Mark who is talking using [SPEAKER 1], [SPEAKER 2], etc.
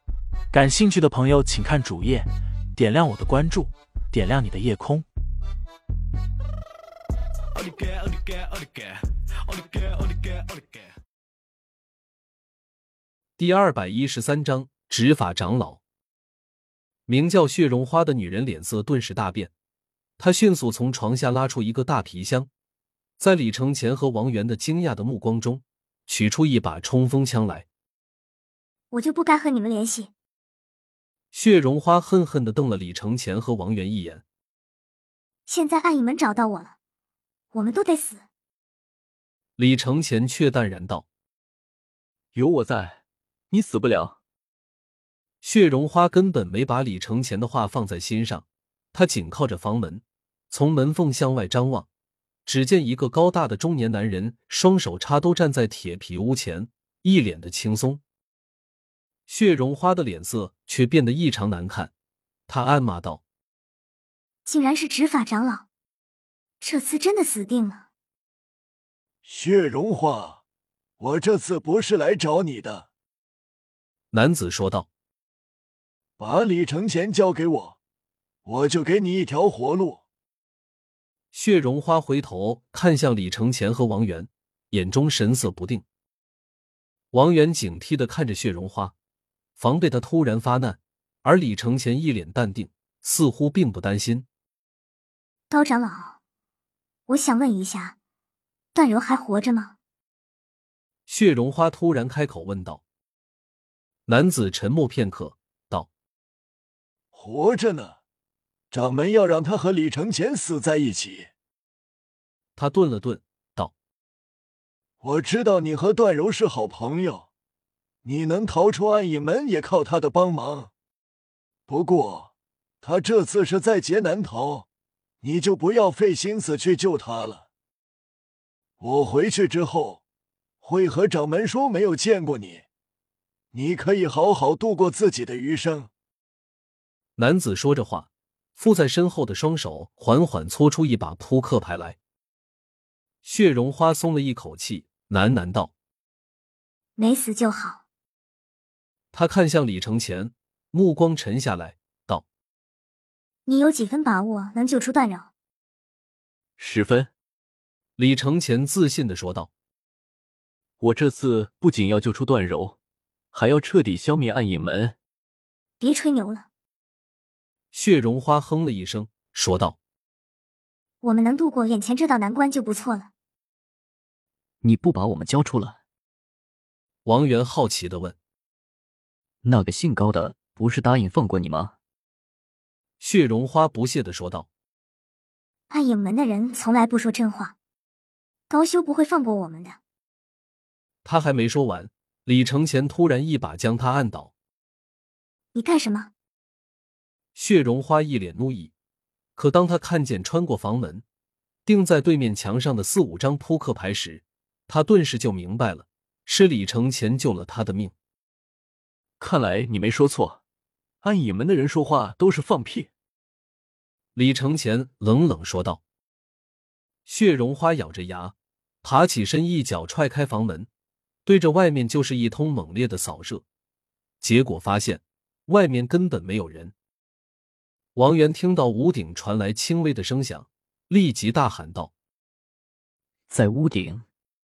[SPEAKER 1] 感兴趣的朋友，请看主页，点亮我的关注，点亮你的夜空。
[SPEAKER 2] 第二百一十三章执法长老。名叫血绒花的女人脸色顿时大变，她迅速从床下拉出一个大皮箱，在李承前和王源的惊讶的目光中，取出一把冲锋枪来。
[SPEAKER 3] 我就不该和你们联系。
[SPEAKER 2] 血绒花恨恨的瞪了李承前和王源一眼。
[SPEAKER 3] 现在暗影门找到我了，我们都得死。
[SPEAKER 2] 李承前却淡然道：“
[SPEAKER 4] 有我在，你死不了。”
[SPEAKER 2] 血绒花根本没把李承前的话放在心上，他紧靠着房门，从门缝向外张望，只见一个高大的中年男人双手插兜站在铁皮屋前，一脸的轻松。血绒花的脸色却变得异常难看，他暗骂道：“
[SPEAKER 3] 竟然是执法长老，这次真的死定了。”
[SPEAKER 5] 血绒花，我这次不是来找你的。”
[SPEAKER 2] 男子说道。
[SPEAKER 5] 把李承前交给我，我就给你一条活路。
[SPEAKER 2] 血绒花回头看向李承前和王源，眼中神色不定。王源警惕的看着血绒花，防备他突然发难，而李承前一脸淡定，似乎并不担心。
[SPEAKER 3] 高长老，我想问一下，段柔还活着吗？
[SPEAKER 2] 血绒花突然开口问道。男子沉默片刻。
[SPEAKER 5] 道活着呢，掌门要让他和李承前死在一起。
[SPEAKER 2] 他顿了顿，道：“
[SPEAKER 5] 我知道你和段柔是好朋友，你能逃出暗影门也靠他的帮忙。不过他这次是在劫难逃，你就不要费心思去救他了。我回去之后会和掌门说没有见过你，你可以好好度过自己的余生。”
[SPEAKER 2] 男子说着话，附在身后的双手缓缓搓出一把扑克牌来。血绒花松了一口气，喃喃道：“
[SPEAKER 3] 没死就好。”
[SPEAKER 2] 他看向李承前，目光沉下来，道：“
[SPEAKER 3] 你有几分把握能救出段扰？”
[SPEAKER 4] 十分。
[SPEAKER 2] 李承前自信的说道：“
[SPEAKER 4] 我这次不仅要救出段柔，还要彻底消灭暗影门。”
[SPEAKER 3] 别吹牛了。
[SPEAKER 2] 血绒花哼了一声，说道：“
[SPEAKER 3] 我们能度过眼前这道难关就不错了。”
[SPEAKER 4] 你不把我们交出来？
[SPEAKER 2] 王源好奇的问：“
[SPEAKER 4] 那个姓高的不是答应放过你吗？”
[SPEAKER 2] 血绒花不屑的说道：“
[SPEAKER 3] 暗影门的人从来不说真话，高修不会放过我们的。”
[SPEAKER 2] 他还没说完，李承前突然一把将他按倒：“
[SPEAKER 3] 你干什么？”
[SPEAKER 2] 血绒花一脸怒意，可当他看见穿过房门、钉在对面墙上的四五张扑克牌时，他顿时就明白了，是李承前救了他的命。
[SPEAKER 4] 看来你没说错，暗影门的人说话都是放屁。”
[SPEAKER 2] 李承前冷冷说道。血绒花咬着牙，爬起身，一脚踹开房门，对着外面就是一通猛烈的扫射，结果发现外面根本没有人。王源听到屋顶传来轻微的声响，立即大喊道：“
[SPEAKER 4] 在屋顶！”